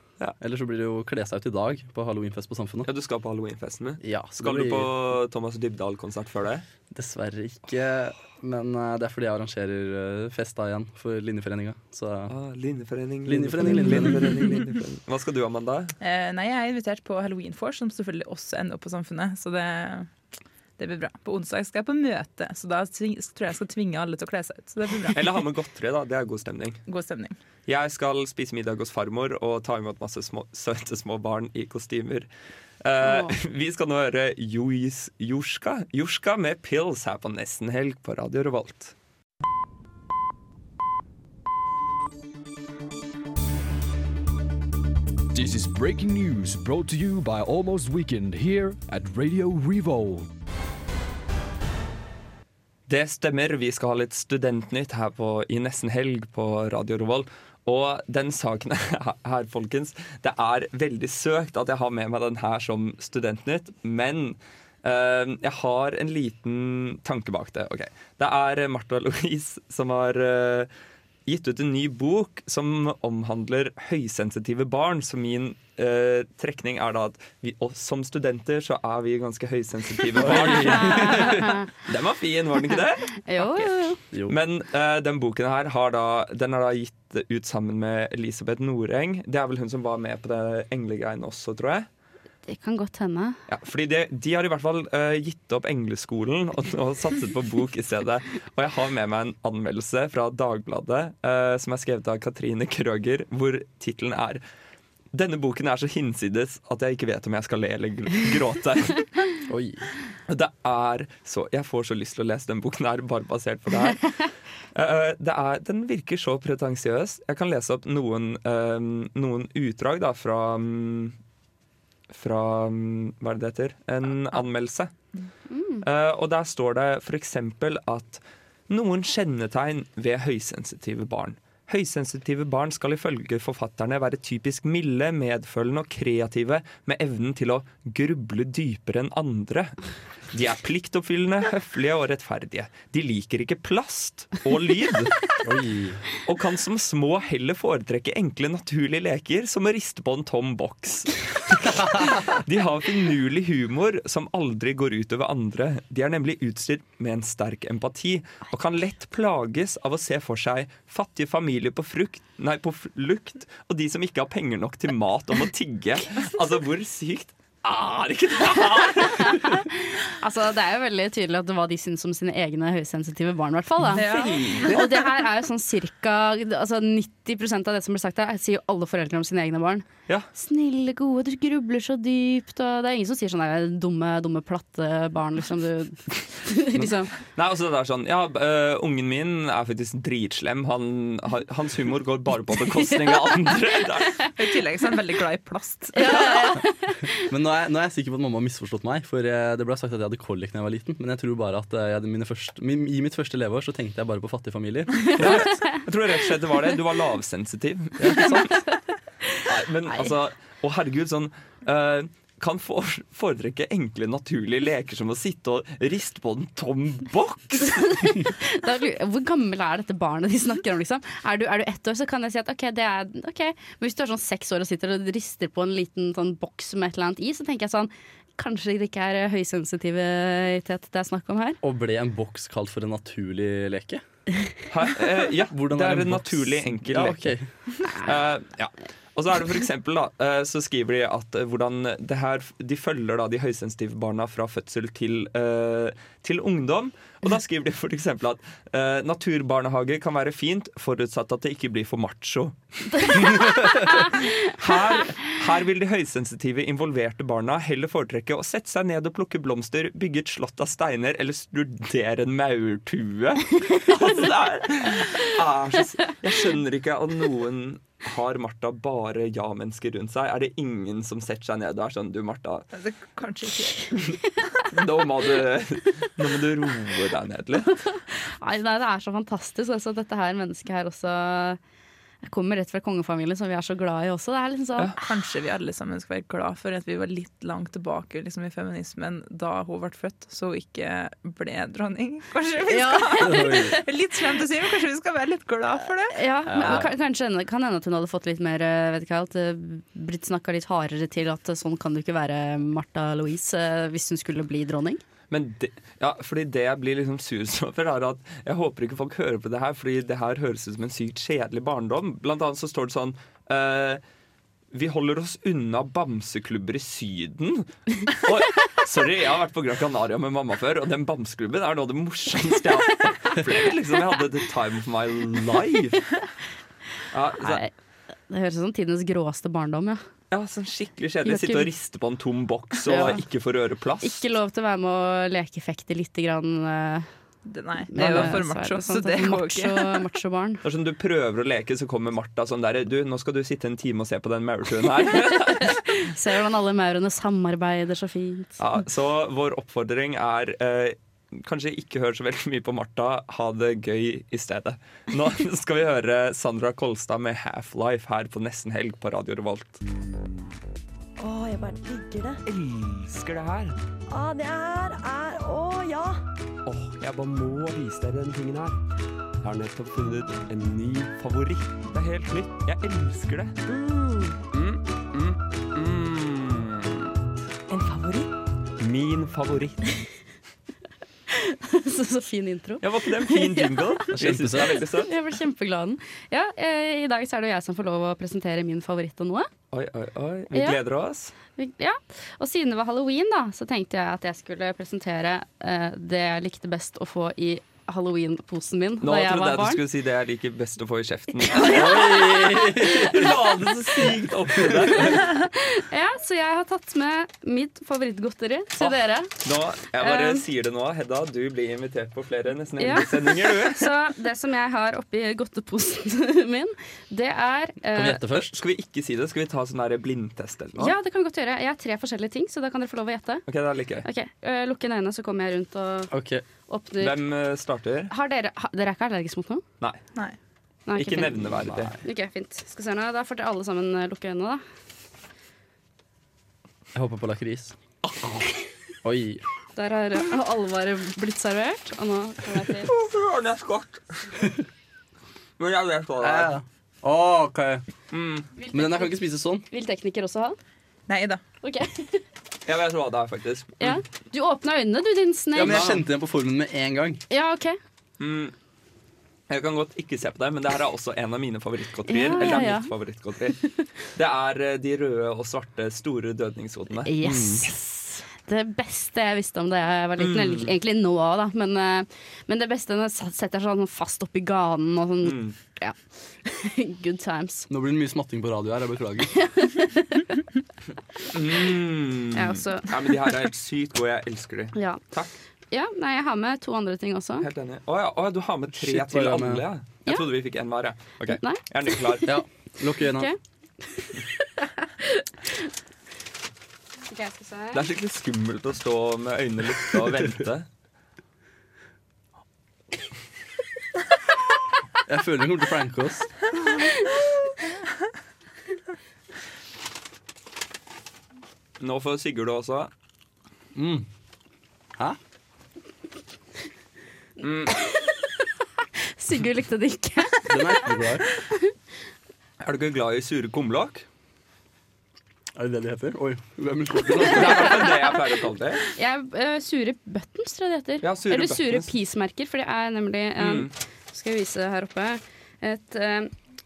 Ja. Eller så blir det jo kle seg ut i dag på halloweenfest på Samfunnet. Ja, Du skal på halloweenfesten min. Ja, så Skal det du blir- på Thomas Dybdahl-konsert før det? Dessverre ikke, men eh, det er fordi jeg arrangerer eh, fest da igjen for Linjeforeninga. Så Ah, linjeforening, Linjeforening, linjeforening, linjeforening. Hva skal du, Amanda? Eh, nei, jeg er invitert på Halloween Force, som selvfølgelig også ender opp på Samfunnet. Så det, det blir bra. På onsdag skal jeg på møte, så da tving, tror jeg jeg skal tvinge alle til å kle seg ut. Så det blir bra. Eller ha med godteri, da. Det er god stemning. God stemning. Jeg skal spise middag hos farmor og ta imot masse små, søte små barn i kostymer. Eh, Åh. vi skal nå høre Jois Jorska. Jorska med Pills her på Nesten Helg på Radio Revolt. This is breaking news brought to you by Almost Weekend here at Radio Revolt. Det stemmer. Vi skal ha litt Studentnytt her på, i nesten helg på Radio Revolt. Og den saken her, folkens, det er veldig søkt at jeg har med meg den her som Studentnytt, men eh, jeg har en liten tanke bak det. Ok. Det er Martha Louise som har eh, gitt ut en ny bok som omhandler høysensitive barn. Så min eh, trekning er da at vi, og som studenter så er vi ganske høysensitive barn. den var fin, var den ikke det? jo, jo, jo. jo. Men eh, den boken her har da, den er da gitt ut sammen med Elisabeth Noreng. Det er vel hun som var med på det englegreiene også, tror jeg. Det kan godt hende. Ja, fordi det, De har i hvert fall eh, gitt opp engleskolen og, og satset på bok i stedet. Og jeg har med meg en anmeldelse fra Dagbladet eh, som er skrevet av Katrine Krøger, hvor tittelen er Denne boken er så hinsides at jeg ikke vet om jeg skal le eller gr- gråte. Oi. Det er så Jeg får så lyst til å lese den boken her, bare basert på det her. Eh, det er, den virker så pretensiøs. Jeg kan lese opp noen, eh, noen utdrag da, fra mm, Fra mm, Hva er det det heter? En anmeldelse. Eh, og der står det f.eks. at noen kjennetegn ved høysensitive barn. Høysensitive barn skal ifølge forfatterne være typisk milde, medfølende og kreative, med evnen til å gruble dypere enn andre. De er pliktoppfyllende, høflige og rettferdige. De liker ikke plast og lyd, Oi. og kan som små heller foretrekke enkle, naturlige leker som å riste på en tom boks. De har finurlig humor som aldri går ut over andre. De er nemlig utstyrt med en sterk empati, og kan lett plages av å se for seg fattige familier på, frukt, nei, på flukt, og de som ikke har penger nok til mat, og må tigge. Altså, hvor sykt er ikke det? Altså, det er jo veldig tydelig at det var de syntes om sine egne høysensitive barn. i hvert fall da. Ja. Og det her er jo sånn cirka altså 90 av det som blir sagt her, sier jo alle foreldre om sine egne barn. Ja. Snille, gode, du grubler så dypt. Og det er ingen som sier sånn der, dumme, dumme, platte barn, liksom. Du, liksom. Nei, altså det er sånn, ja, øh, Ungen min er faktisk dritslem. Han, ha- hans humor går bare på bekostning av andre. Det er- I tillegg så er han veldig glad i plast. Men nå er, nå er jeg sikker på at mamma har misforstått meg. For eh, det ble sagt at jeg hadde kollek da jeg var liten. Men jeg tror bare at eh, jeg, mine første, min, i mitt første leveår så tenkte jeg bare på fattige familier. Jeg tror rett og slett det var det. Du var lavsensitiv. Ja, ikke sant? Nei, men altså Å, herregud, sånn øh, Kan for- foretrekke enkle, naturlige leker som å sitte og riste på en tom boks. Da lurer jeg, hvor gammel er dette barnet de snakker om? Liksom? Er, du, er du ett år, så kan jeg si at ok, det er ok. Men hvis du er sånn seks år og sitter og rister på en liten sånn boks med et eller annet i, så tenker jeg sånn Kanskje det ikke er eh, høysensitivitet det er snakk om her? Og ble en boks kalt for en naturlig leke? Hæ? Eh, ja, Hvordan det er er en en boks? naturlig, enkel Ja, leke. ok. Eh, ja. Og så er det for eksempel, da, eh, så skriver de at eh, hvordan det her, de følger da de høysensitive barna fra fødsel til, eh, til ungdom. Og da skriver de for eksempel at eh, naturbarnehage kan være fint, forutsatt at det ikke blir for macho. her, her vil de høysensitive involverte barna heller foretrekke å sette seg ned og plukke blomster, bygge et slott av steiner eller studere en maurtue. altså, det er er så, s- jeg skjønner ikke at noen har Martha bare ja-mennesker rundt seg. Er det ingen som setter seg ned og er sånn Du, Martha, Det er kanskje ikke nå må du, nå må du roe deg ned litt. Nei, nei, det er så fantastisk. Altså, dette her mennesket her også jeg kommer rett fra kongefamilien, som vi er så glad i også. Det er liksom sånn, Kanskje vi alle sammen skal være glad for at vi var litt langt tilbake liksom, i feminismen da hun ble født, så hun ikke ble dronning. Kanskje vi Oi. skal Litt slemt å si, men kanskje vi skal være litt glad for det. ja, men, men kan- kanskje hende- kan hende at hun hadde fått litt mer eh, vet ikke hva, at det blitt snakka litt hardere til at eh, sånn kan du ikke være Martha Louise eh, hvis hun skulle bli dronning. Men det, ja, fordi det jeg blir liksom sur for, er at jeg håper ikke folk hører på det her, fordi det her høres ut som en sykt kjedelig barndom. Blant annet så står det sånn eh, Vi holder oss unna bamseklubber i Syden. Og, sorry, jeg har vært på Gran Canaria med mamma før, og den bamseklubben er noe av det morsomste jeg har opplevd. Liksom, jeg hadde the time of my life. Ja, så, Nei, det høres ut som tidenes gråeste barndom, ja. ja, sånn skikkelig kjedelig. Sitte og riste på en tom boks og Ja. ikke få røre plast. Ikke lov til å være med og lekefekte lite grann. eh, Det- Nei, det er jo men, for eh, macho, det så sant, det at går ikke. macho, macho barn. Det er sånn Du prøver å leke, så kommer Martha sånn der Du, nå skal du sitte en time og se på den maurtuen her. Ser hvordan alle maurene samarbeider så fint. Ja, så vår oppfordring er eh, kanskje ikke hør så veldig mye på Martha. Ha det gøy i stedet. Nå skal vi høre Sandra Kolstad med 'Half-Life' her på Nesten Helg på Radio Revolt. Å, jeg bare digger det. Elsker det her. Å, det her er Å, ja. Åh, jeg bare må vise dere denne tingen her. Jeg har nettopp funnet en ny favoritt. Det er helt nytt. Jeg elsker det. Mm, Mm, mm, mm. en favoritt. Min favoritt. så, så fin intro. Ja, var ikke det en fin jingle? Jeg synes den er veldig søt. Jeg ble kjempeglad av den. Ja, eh, I dag så er det jo jeg som får lov å presentere min favoritt av noe. Oi, oi, oi. Vi Ja. gleder oss. Vi- Ja. Og siden det var halloween, da, så tenkte jeg at jeg skulle presentere eh, det jeg likte best å få i halloweenposen min Nå da jeg trodde var jeg du barn. skulle si det jeg liker best å få i kjeften. La det så sykt opp i deg. Ja, så jeg har tatt med mitt favorittgodteri til Ah. dere. Nå, jeg bare Um, sier det nå, Hedda. Du blir invitert på flere nesten Ja. helgesendinger, du. Så det som jeg har oppi godteposen min, det er Kan vi eh, gjette først? Skal vi ikke si det? Skal vi ta sånn der blindtest eller noe? Ja, det kan vi godt gjøre. Jeg har tre forskjellige ting, så da kan dere få lov å gjette. Ok, da liker jeg. Ok, eh, Lukk inn øynene, så kommer jeg rundt og Ok, åpner. Hvem eh, starter? Har dere, ha, dere er ikke allergiske mot noe? Nei. Nei. Nei, Ikke fint. nevneverdig. Ok, fint. Skal se nå. Da får dere alle sammen eh, lukke øynene, da. jeg håper på lakris. Oi. Der har eh, alvoret blitt servert. Og nå kommer det til. Det er skott. Men jeg vet hva Ok. Mm, Men den her kan ikke spises sånn. Vil tekniker også ha? Nei da. Ok. jeg vet hva det er, faktisk. Ja. Du åpna øynene, du, Ja, din men snake. Jeg kjente den på formen med en gang. Ja, OK. Mm. Jeg kan godt ikke se på deg, men det her er også en av mine favorittgodterier. Ja, eller det ja, ja. er mitt favorittgodteri. Det er eh, de røde og svarte store dødningshodene. Yes. Det beste jeg visste om da jeg var liten, Mm. eller egentlig nå òg, da, men, eh, men det beste når jeg satt- setter sånn fast oppi ganen og sånn Mm. Ja. Good times. Nå blir det mye smatting på radio her. Jeg beklager. Mm. Jeg også. Ja, men de her er helt sykt gode. Jeg elsker de. Ja. Takk. ja. Nei, jeg har med to andre ting også. Helt enig. Å ja, å, ja, du har med tre Shit, til hva gjør jeg alle, med- ja. Jeg Ja. trodde vi fikk én hver, jeg. Ok, Nei. Jeg er ny klar. Ja, Lukk øynene. Ok. Ok, jeg skal se her. Det er skikkelig skummelt å stå med øynene lukka og vente. Jeg føler den kommer til å pranke oss. Nå får Sigurd også. Mm. Hæ? Sigurd likte det ikke. Den er ikke glad. Er du ikke glad i sure kumlokk? Er det det de heter? Oi. Hvem er det? Det er i hvert fall det jeg pleier å kalle det. Jeg, eh, sure buttons, tror jeg det heter. Ja, sure Eller sure buttons. peace-merker, for det er nemlig eh, Mm. Skal jeg vise her oppe. Et eh,